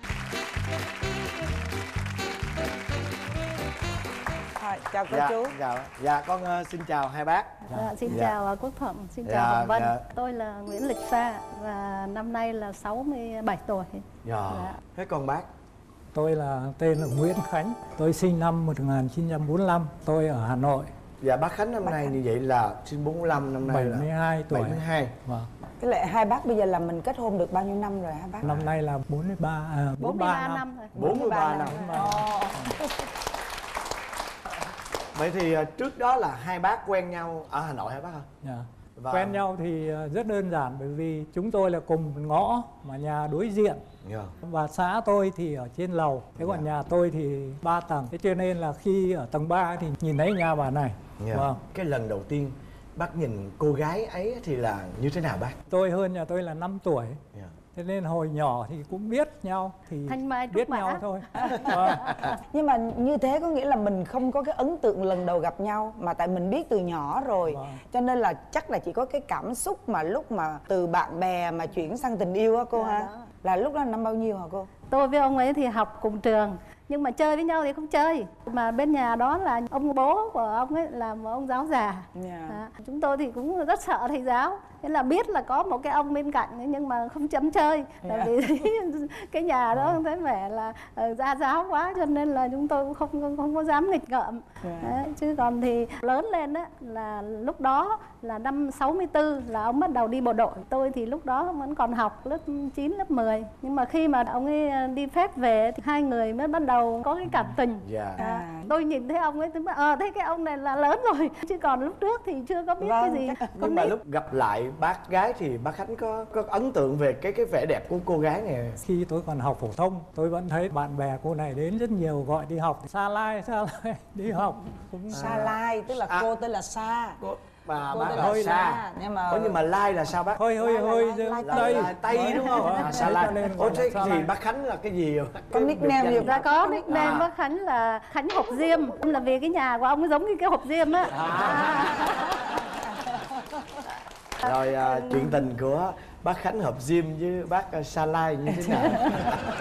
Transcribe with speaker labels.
Speaker 1: Thôi, chào cô
Speaker 2: dạ,
Speaker 1: chú.
Speaker 2: dạ, dạ con ờ, xin chào hai bác.
Speaker 3: Dạ, xin
Speaker 2: Dạ.
Speaker 3: chào à, quốc thuận xin chào
Speaker 2: Dạ,
Speaker 3: hồng vân.
Speaker 2: dạ.
Speaker 3: tôi là nguyễn lịch sa và năm nay là 67 tuổi.
Speaker 2: Dạ.
Speaker 3: Dạ.
Speaker 2: thế còn bác
Speaker 4: tôi là tên là Nguyễn Khánh. Tôi sinh năm 1945 tôi ở Hà Nội.
Speaker 2: Dạ bác Khánh năm nay như vậy là sinh 45 năm nay là
Speaker 4: 72 tuổi.
Speaker 2: 72
Speaker 4: Vâng.
Speaker 1: cái lệ hai bác bây giờ là mình kết hôn được bao nhiêu năm rồi hai bác?
Speaker 4: Năm nay là 43 à, 43,
Speaker 3: 43
Speaker 4: năm,
Speaker 3: năm rồi.
Speaker 2: 43 năm.
Speaker 1: Ồ.
Speaker 2: vậy thì ờ, trước đó là hai bác quen nhau ở Hà Nội hả bác hả?
Speaker 4: Dạ.
Speaker 2: Và-
Speaker 4: quen nhau thì ờ, rất đơn giản bởi vì chúng tôi là cùng một ngõ mà nhà đối diện.
Speaker 2: Dạ.
Speaker 4: Và xã tôi thì ở trên lầu thế còn nhà tôi thì ba tầng. Thế cho nên là khi ở tầng 3 thì nhìn thấy nhà bà này.
Speaker 2: Dạ.
Speaker 4: Vâng.
Speaker 2: cái lần đầu tiên bác nhìn cô gái ấy thì là như thế nào bác?
Speaker 4: Tôi hơn nhà tôi là 5 tuổi.
Speaker 2: Dạ
Speaker 4: thế nên hồi nhỏ thì cũng biết nhau thì
Speaker 3: Thanh Mai
Speaker 4: biết
Speaker 3: Mã.
Speaker 4: nhau thôi Vâng.
Speaker 1: nhưng mà như thế có nghĩa là mình không có cái ấn tượng lần đầu gặp nhau mà tại mình biết từ nhỏ rồi
Speaker 4: Vâng.
Speaker 1: cho nên là chắc là chỉ có cái cảm xúc mà lúc mà từ bạn bè mà chuyển sang tình yêu á cô
Speaker 3: Dạ,
Speaker 1: ha
Speaker 3: đó.
Speaker 1: là lúc đó năm bao nhiêu hả cô
Speaker 3: tôi với ông ấy thì học cùng trường nhưng mà chơi với nhau thì không chơi mà bên nhà đó là ông bố của ông ấy là một ông giáo già
Speaker 1: Dạ.
Speaker 3: Đó. chúng tôi thì cũng rất sợ thầy giáo thế là biết là có một cái ông bên cạnh nhưng mà không chấm chơi. Tại
Speaker 1: Dạ.
Speaker 3: vì cái nhà đó thấy vẻ là ờ, gia giáo quá cho nên là chúng tôi cũng không không, có dám nghịch ngợm.
Speaker 1: Dạ.
Speaker 3: Đấy, chứ còn thì lớn lên á là lúc đó là năm 64 là ông bắt đầu đi bộ đội. Tôi thì lúc đó vẫn còn học lớp 9 lớp 10 nhưng mà khi mà ông ấy ờ, đi phép về thì hai người mới bắt đầu có cái cảm tình.
Speaker 2: Dạ.
Speaker 3: À,
Speaker 1: À.
Speaker 3: tôi nhìn thấy ông ấy tôi bảo ờ thấy cái ông này là lớn rồi. Chứ còn lúc trước thì chưa có biết
Speaker 1: Vâng,
Speaker 3: cái gì
Speaker 1: chắc-
Speaker 2: nhưng mà lúc gặp lại bác gái thì bác Khánh có có ấn tượng về cái cái vẻ đẹp của cô gái này?
Speaker 4: Khi tôi còn học phổ thông tôi vẫn thấy bạn bè cô này đến rất nhiều gọi đi học. Xa lai xa lai đi học. Cũng
Speaker 1: Sa Lai tức là
Speaker 2: À.
Speaker 1: cô tên là Sa.
Speaker 2: Cô mà bác
Speaker 1: là
Speaker 2: xa.
Speaker 1: Sa nhưng mà
Speaker 2: Ủa nhưng mà lai là sao bác?
Speaker 4: Hơi hơi hơi
Speaker 1: lai-
Speaker 2: tây. Đúng không? À, xa
Speaker 4: cho
Speaker 2: lai. Ủa
Speaker 4: là
Speaker 2: thế
Speaker 4: xa
Speaker 2: thì
Speaker 4: lai.
Speaker 2: bác Khánh là cái gì
Speaker 1: Có nickname gì
Speaker 3: Dạ có nickname
Speaker 2: À.
Speaker 3: bác Khánh là Khánh hộp diêm. Là vì cái nhà của ông giống như cái hộp diêm á.
Speaker 2: Rồi à, chuyện tình của bác Khánh hợp diêm với bác à, Sa Lai như thế nào?